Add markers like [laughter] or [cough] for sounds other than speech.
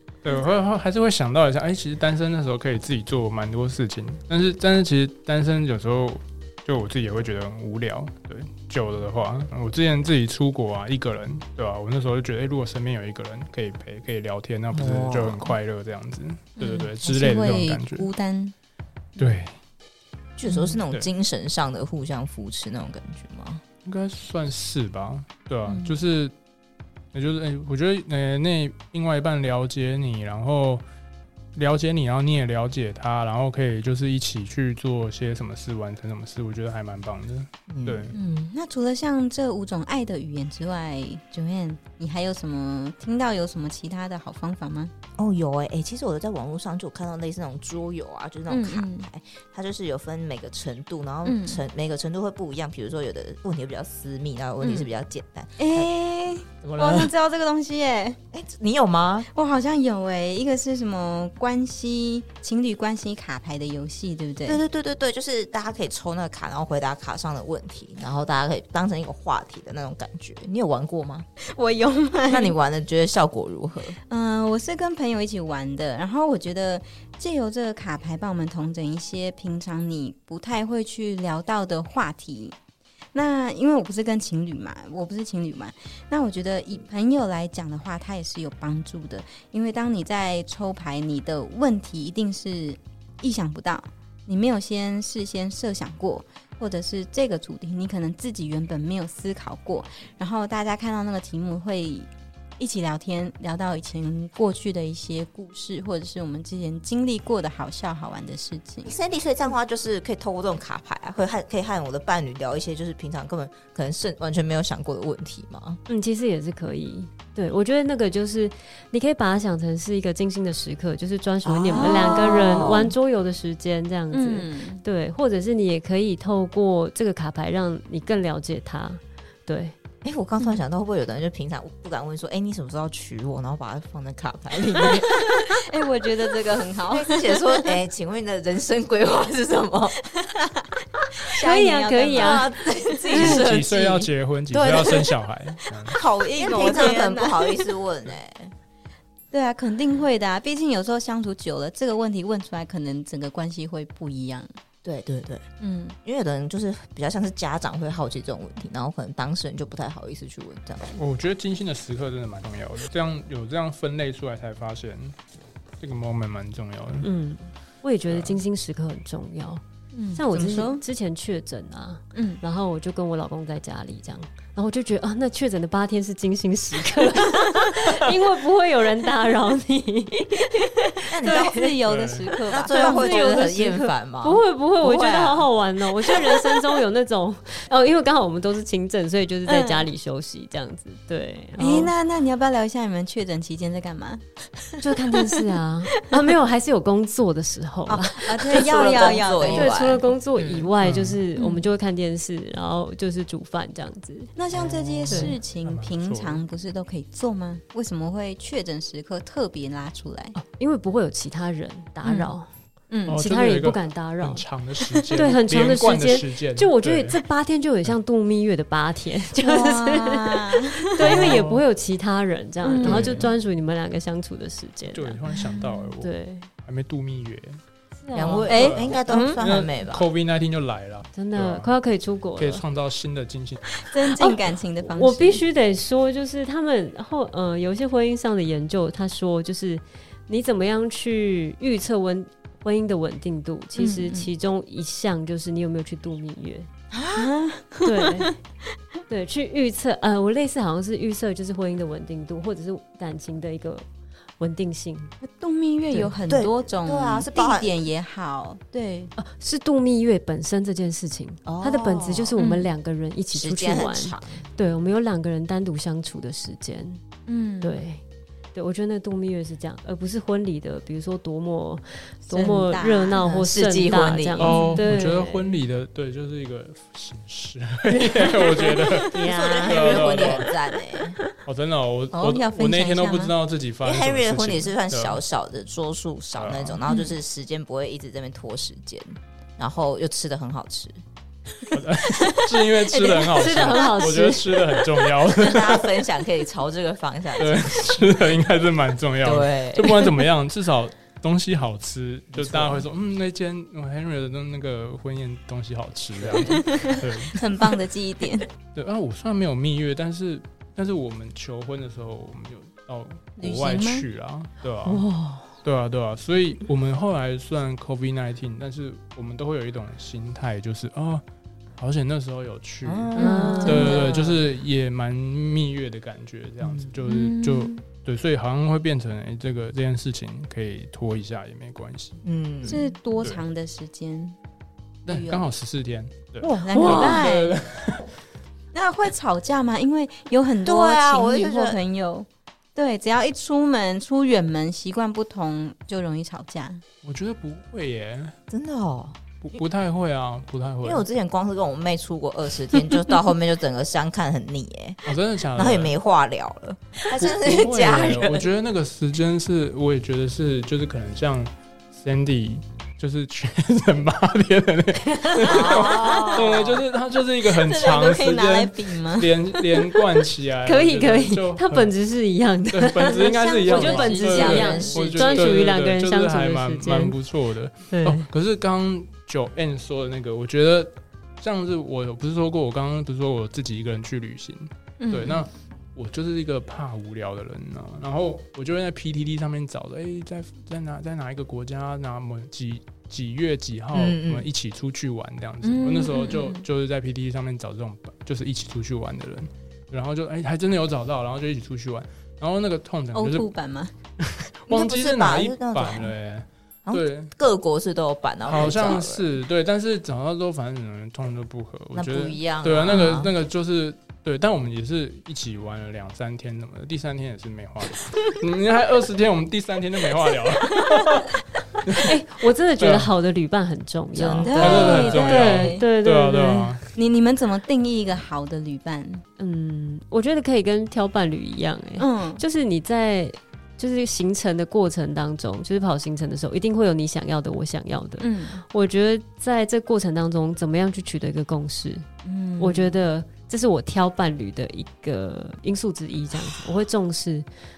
对，我会会还是会想到一下，哎、其实单身的时候可以自己做蛮多事情，但是但是其实单身有时候就我自己也会觉得很无聊。对，久了的话，我之前自己出国啊，一个人，对吧、我那时候就觉得，哎、如果身边有一个人可以陪，可以聊天，那不是就很快乐这样子？ [laughs] 对对对，之类的这种感哦觉嗯还是会。孤单。对，就有时候是那种对精神上的互相扶持那种感觉吗？应该算是吧。对啊，嗯就是，也就是，哎、我觉得，呃，那另外一半了解你，然后了解你，然后你也了解他，然后可以就是一起去做些什么事，完成什么事，我觉得还蛮棒的。嗯对，嗯，那除了像这五种爱的语言之外，Joanne，你还有什么听到有什么其他的好方法吗？哦，有哎、欸、哎、其实我在网络上就有看到类似那种桌游啊，就是那种卡嗯嗯牌，它就是有分每个程度，然后嗯程、每个程度会不一样。比如说有的问题比较私密，然后有问题是比较简单。哎、怎么我好像知道这个东西耶，你有吗？ [laughs] 我好像有哎，一个是什么关系情侣关系卡牌的游戏，对不对？对对对对对，就是大家可以抽那个卡，然后回答卡上的问题，然后大家可以当成一个话题的那种感觉。你有玩过 [laughs] 吗？我有买。那你玩的觉得效果如何？嗯、我是跟朋友一起玩的，然后我觉得借由这个卡牌帮我们统整一些平常你不太会去聊到的话题。那因为我不是跟情侣嘛，我不是情侣嘛，那我觉得以朋友来讲的话，它也是有帮助的，因为当你在抽牌，你的问题一定是意想不到，你没有先事先设想过，或者是这个主题你可能自己原本没有思考过，然后大家看到那个题目会一起聊天，聊到以前过去的一些故事，或者是我们之前经历过的好笑好玩的事情。 [laughs] Sandy，所以这样的话就是可以透过这种卡牌啊，会和可以和我的伴侣聊一些就是平常根本可能是完全没有想过的问题嘛。 [laughs] 嗯，其实也是可以。对，我觉得那个就是你可以把它想成是一个精心的时刻，就是专属于你们两个人哦玩桌游的时间这样子。嗯，对，或者是你也可以透过这个卡牌让你更了解他。对，哎、我刚突然想到，会不会有的人就平常不敢问说，哎、你什么时候要娶我？然后把它放在卡牌 [laughs] 里面，哎、我觉得这个很好，之前说，哎、请问你的人生规划是什么？下一年要可以干嘛啊，自己设几岁要计，结婚，几岁要生小孩，这样 [laughs] 好硬因为哦，我平真常的很很不好意思问哎、对啊，肯定会的啊，毕竟有时候相处久了，这个问题问出来，可能整个关系会不一样。对对对，嗯，因为有的人就是比较像是家长会好奇这种问题，然后可能当事人就不太好意思去问这样。我觉得精心的时刻真的蛮重要的，这样有这样分类出来才发现这个 moment 蛮重要的。嗯，我也觉得对啊精心时刻很重要。嗯像我之怎么前说之前确诊啊，嗯，然后我就跟我老公在家里这样，然后我就觉得啊，那确诊的八天是精心时刻， [laughs] 因为不会有人打扰你。那你到对，自由的时刻吧那。最后会觉得很放自由的时厌刻烦吗？不会不会，我不觉会啊得好好玩哦、我觉得人生中有那种哦，因为刚好我们都是轻症，所以就是在嗯家里休息这样子。对，哎、哦然后那那你要不要聊一下你们确诊期间在干嘛？就看电视啊啊，没有，还是有工作的 [laughs] 时候啊。啊，就对，除要了要工要作对以对外，除了工作以外，嗯就是嗯我们就会看电视，然后就是煮饭这样子。那像这些哦事对那情，蛮不错平常不是都可以做吗？为什么会确诊时刻特别拉出来？哦因为不会有其他人打扰，嗯，哦其就是他人也有一不个敢打扰很。长的时间，对很长的连贯时的间时间。就我觉得对这八天就有点像度蜜月的八天， [laughs] 就是哇，对，因为也不会有其他人这样，嗯然后就专属你们两个相处的时间这对，样。突然想到，哎我对，还没度蜜月是啊两位嗯哎哎应该都算很美吧？ ，COVID 1 9就来了，真对的啊快要可以出国可以了。创造新的惊 [laughs] 喜。增进感情的方式。哦我必须得说，就是他们后呃有一些婚姻上的研究，他说就是你怎么样去预测温婚姻的稳定度，其嗯实嗯其中一项就是你有没有去度蜜 [laughs] 月。啊，对对，去预测，呃，我类似好像是预测就是婚姻的稳定度，或者是感情的一个稳定性，度蜜月有很多种，对对啊是包含地点也好，对，啊，是度蜜月本身这件事情，哦它的本质就是我们嗯两个人一起时出去间很玩，长，对，我们有两个人单独相处的时间，嗯，对。对，我觉得那度蜜月是这样，而不是婚礼的，比如说多么多盛么大热闹嗯或世盛纪大婚这礼样子。哦，对我觉得婚礼的对，就是一个形 [laughs] 式，我觉得所以我觉得呀， Henry 的婚礼很赞哎，哦，真的哦，我哦要分享一下我吗我那天都不知道自己发因为生什哎么 Henry 的婚礼事是情算对啊小小的桌数少那种，嗯然后就是时间不会一直这边拖时间，然后又吃的很好 [laughs] 吃，是因为吃的很好吃得很好吃我觉得吃的很重要，跟大家分享可以朝这个方向对，吃的应该是蛮重要的。对就不管怎么样，至少东西好吃，没就错大家会说，嗯，那间嗯 Henry 的那个婚宴东西好吃这样子。对 [laughs] 很棒的记忆点。对，啊，我虽然没有蜜月，但是但是我们求婚的时候，我们有到国外旅行吗去啦，对啊，哇，对啊，对啊，所以我们后来虽然 COVID nineteen，但是我们都会有一种心态，就是啊、好险那时候有去，嗯对对真的嗯对，就是也蛮蜜月的感觉，这样子，嗯就是就嗯对，所以好像会变成、诶这个这件事情可以拖一下也没关系，嗯，是多长的时间？哎但刚好十四天，对。哇，两个礼对拜。对那会吵架吗？因为有很多对啊我情就侣觉或得朋友，对，只要一出门出远门，习惯不同就容易吵架。我觉得不会耶，真的哦。不不太会啊，不太会。因为我之前光是跟我妹出国二十天，就到后面就整个相看很腻 [laughs] 哎、哦真的假的？然后也没话聊了，她不真的是不会家耶人。我觉得那个时间是，我也觉得是，就是可能像 Sandy，就是确诊八天的那个，哦对，就是它就是一个很这两长个可以时拿来间比吗？连连贯起来。可以我觉可得以就，它很本质是一样的。对本质应该是一样的， [laughs] 我觉得本质对是对一样对是我觉得专属于对对两个人对相处就是还的蛮时间蛮不错的。对，哦，可是刚刚九 N 说的那个，我觉得像是我有不是说过，我刚刚不是说我自己一个人去旅行，嗯对，那我就是一个怕无聊的人啊呢、然后我就会在 PTT 上面找着，哎、在在哪在哪一个国家哪某几几月几号我嗯嗯们一起出去玩这样子。嗯我那时候就嗯嗯就是在 PTT 上面找这种就是一起出去玩的人，然后就哎、还真的有找到，然后就一起出去玩。然后那个痛枕呕就是吐版吗？忘记是哪一应该不是吧版了、欸，好像对，各国是都有版，然后好像就找了是对，但是找到之后反正两人痛都不合，我那觉得不一样、对啊，那个那个个就是对，但我们也是一起玩了两三天什么的，第三天也是没话聊。 [laughs] 你还二十天，我们第三天就没话聊了。 [laughs] 哎我真的觉对得啊好的旅伴很重要。真的对对对对对啊，对对，啊，你你们怎么定义一个好的旅伴？嗯，我觉得可以跟挑伴侣一样，哎，嗯，就是你在就是行程的过程当中，就是跑行程的时候，一定会有你想要的，我想要的。嗯我觉得在这过程当中，怎么样去取得一个共识，嗯我觉得得这是我挑伴侣的一个因素之一，这 [sighs] 样子我会重视。